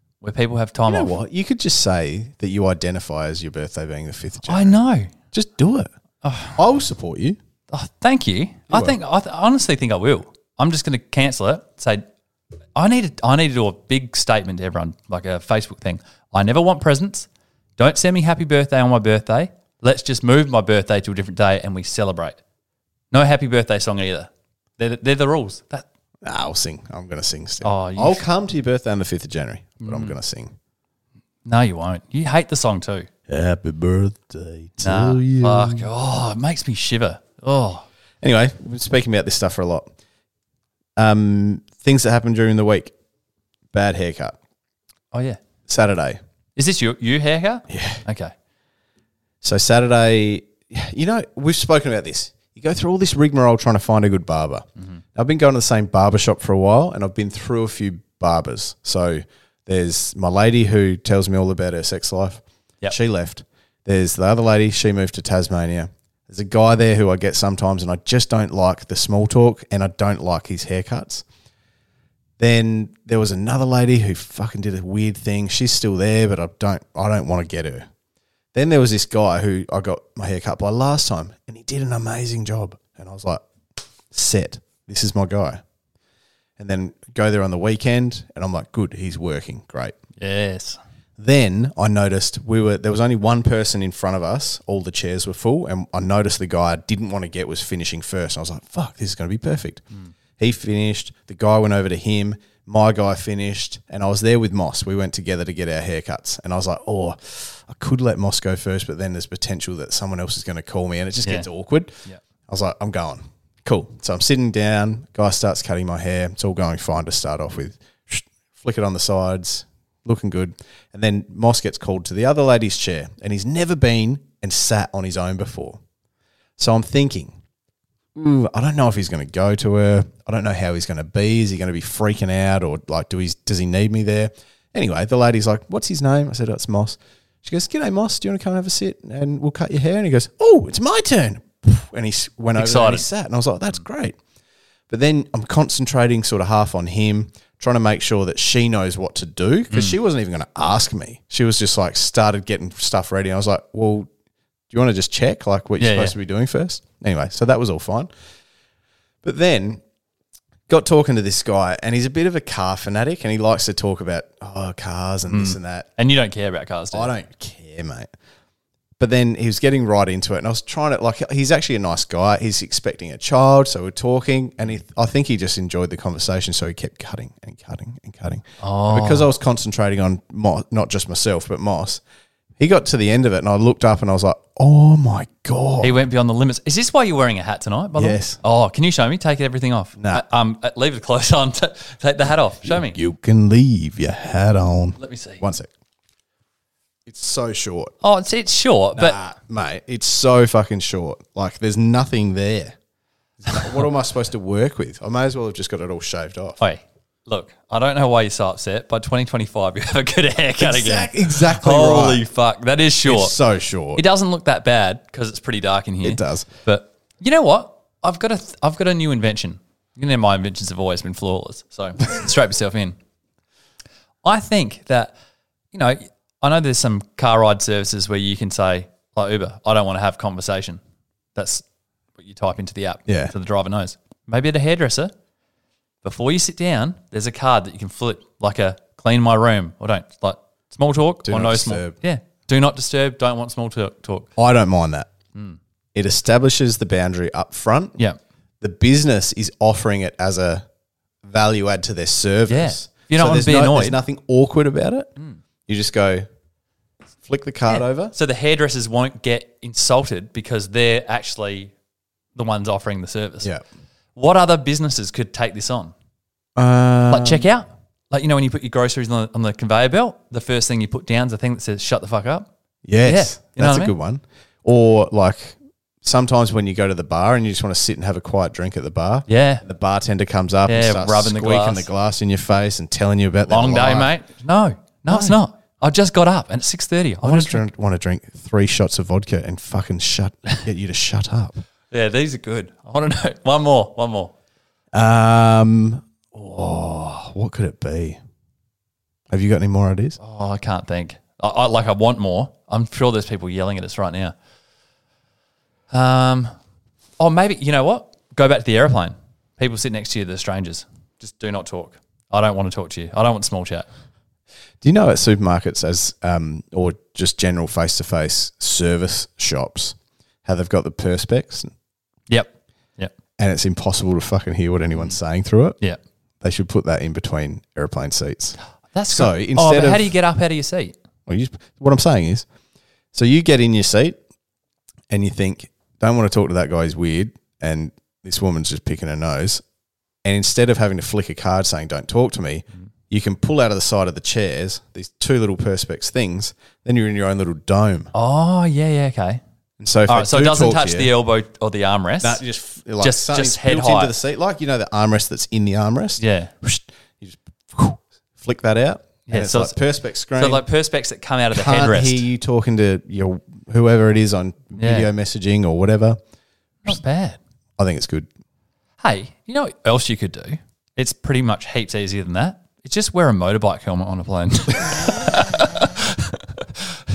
where people have time You know off. what? You could just say that you identify as your birthday being the 5th of January. I know. Just do it. I will support you. Oh, thank you. I think I th- honestly think I will. I'm just going to cancel it. Say, I need to, I need to do a big statement to everyone, like a Facebook thing. I never want presents. Don't send me happy birthday on my birthday. Let's just move my birthday to a different day and we celebrate. No happy birthday song either. They're, the- they're the rules. That Nah, Ah, I'll sing. I'm going to sing still. Oh, you- Mm. I'll come to your birthday on the 5th of January, but I'm going to sing. no, you won't. You hate the song too. Happy birthday to Nah, fuck. Oh, it makes me shiver. Oh, Anyway, we've been speaking about this stuff for a lot. Um, things that happened during the week. Bad haircut. oh yeah. Saturday. Is this your you haircut? Yeah. Okay. So Saturday, you know, we've spoken about this. You go through all this rigmarole trying to find a good barber. I've been going to the same barber shop for a while, and I've been through a few barbers. So there's my lady who tells me all about her sex life. Yep. She left. There's the other lady. She moved to Tasmania. There's a guy there who I get sometimes, and I just don't like the small talk, and I don't like his haircuts. Then there was another lady who fucking did a weird thing. She's still there, but I don't. I don't want to get her. Then there was this guy who I got my hair cut by last time, and he did an amazing job. And I was like, set. This is my guy. And then go there on the weekend, and I'm like, good, he's working, great. Yes. Then I noticed we were there was only one person in front of us. All the chairs were full, and I noticed the guy I didn't want to get Hmm. was finishing first. And I was like, "Fuck, this is going to be perfect." He finished. The guy went over to him. My guy finished, and I was there with Moss. We went together to get our haircuts, and I was like, "Oh, I could let Moss go first, but then there's potential that someone else is going to call me, and it just Yeah. gets awkward." Yeah. I was like, "I'm going." Cool. So I'm sitting down. Guy starts cutting my hair. It's all going fine to start off with. Flick it on the sides, looking good, and then Moss gets called to the other lady's chair, and he's never been and sat on his own before. So I'm thinking, ooh, I don't know if he's going to go to her. I don't know how he's going to be. Is he going to be freaking out or like, do he, does he need me there? Anyway, the lady's like, what's his name? I said, oh, it's Moss. She goes, g'day, Moss. Do you want to come and have a sit and we'll cut your hair? And he goes, oh, it's my turn. And he s- went over there and Excited. he sat. And I was like, that's great. But then I'm concentrating sort of half on him, trying to make sure that she knows what to do because Mm. she wasn't even going to ask me. She was just like, started getting stuff ready. I was like, well, do you want to just check like what you're Yeah, supposed yeah. to be doing first? Anyway, so that was all fine. But then got talking to this guy, and he's a bit of a car fanatic, and he likes to talk about oh cars and Mm. this and that. And you don't care about cars, do you? I don't care, mate. But then he was getting right into it, and I was trying to like. He's actually a nice guy. He's expecting a child, so we're talking, and he, I think he just enjoyed the conversation, so he kept cutting and cutting and cutting. Oh, because I was concentrating on Mo- not just myself but Moss. He got to the end of it, and I looked up, and I was like, "Oh my god!" He went beyond the limits. Is this why you're wearing a hat tonight? By the Yes. Way? Oh, can you show me? Take everything off. No. um, uh, leave the clothes on. T- take the hat off. Show me. You can leave your hat on. Let me see. One sec. It's so short. Oh, it's it's short, but Ah, mate, it's so fucking short. Like, there's nothing there. Like, what am I supposed to work with? I may as well have just got it all shaved off. hey, look, I don't know why you're so upset. By 2025, you have a good haircut Exact- again. exactly Holy right. fuck, that is short. It's so short. It doesn't look that bad because it's pretty dark in here. It does. But you know what? I've got a th- I've got a new invention. You know my inventions have always been flawless. So strap yourself in. I think that you know I know there's some car ride services where you can say like Uber, I don't want to have conversation. That's what you type into the app. Yeah. So the driver knows. Maybe at a hairdresser, before you sit down, there's a card that you can flip like a clean my room or don't like small talk Do or not no small. disturb. Yeah. Do not disturb. Don't want small talk. talk. I don't mind that. It establishes the boundary up front. Hmm. Yeah. The business is offering it as a value add to their service. Yeah. You don't want there's to be There's annoyed. Hmm. nothing awkward about it. You just go flick the card over. So the hairdressers won't get insulted because they're actually the ones offering the service. Yeah. What other businesses could take this on? Uh, Like check out. Like you know when you put your groceries on the, on the conveyor belt, the first thing you put down is the thing that says "shut the fuck up." Yes, Yeah, you know that's what a I good mean? one. Or like sometimes when you go to the bar and you just want to sit and have a quiet drink at the bar. Yeah. The bartender comes up and Yeah, starts rubbing the squeaking glass. the glass in your face and telling you about their Long day, life. mate. No, no, it's not. I just got up and it's six thirty. I I want just to drink. want to drink three shots of vodka and fucking shut get you to shut up. Yeah, these are good. I want to know one more, one more. Um, oh, what could it be? Have you got any more ideas? Oh, I can't think. I, I like I want more. I'm sure there's people yelling at us right now. Um, oh maybe you know what? Go back to the airplane. People sit next to you, they're strangers. Just do not talk. I don't want to talk to you. I don't want small chat. Do you know at supermarkets as um, or just general face to face service shops how they've got the perspex Yep. Yep. and it's impossible to fucking hear what anyone's Mm. saying through it. Yep. They should put that in between airplane seats. That's So, good. instead oh, but how of- do you get up out of your seat? Well, you, what I'm saying is, so you get in your seat and you think, don't want to talk to that guy, he's weird, and this woman's just picking her nose. And instead of having to flick a card saying, don't talk to me, Mm. you can pull out of the side of the chairs these two little Perspex things, then you're in your own little dome. Oh yeah, yeah, okay. And so if All I right, so do it doesn't talk to touch you- the elbow or the armrest. Nah, you just like Just- something's just head built height. into the seat, like you know the armrest that's in the armrest. yeah. you just flick that out. Yeah, and it's so like perspex screen. So like perspex that come out of the can't headrest. hear you talking to your whoever it is on video messaging or whatever. Not bad. I think it's good. Hey, you know what else you could do? It's pretty much heaps easier than that. It's just wear a motorbike helmet on a plane.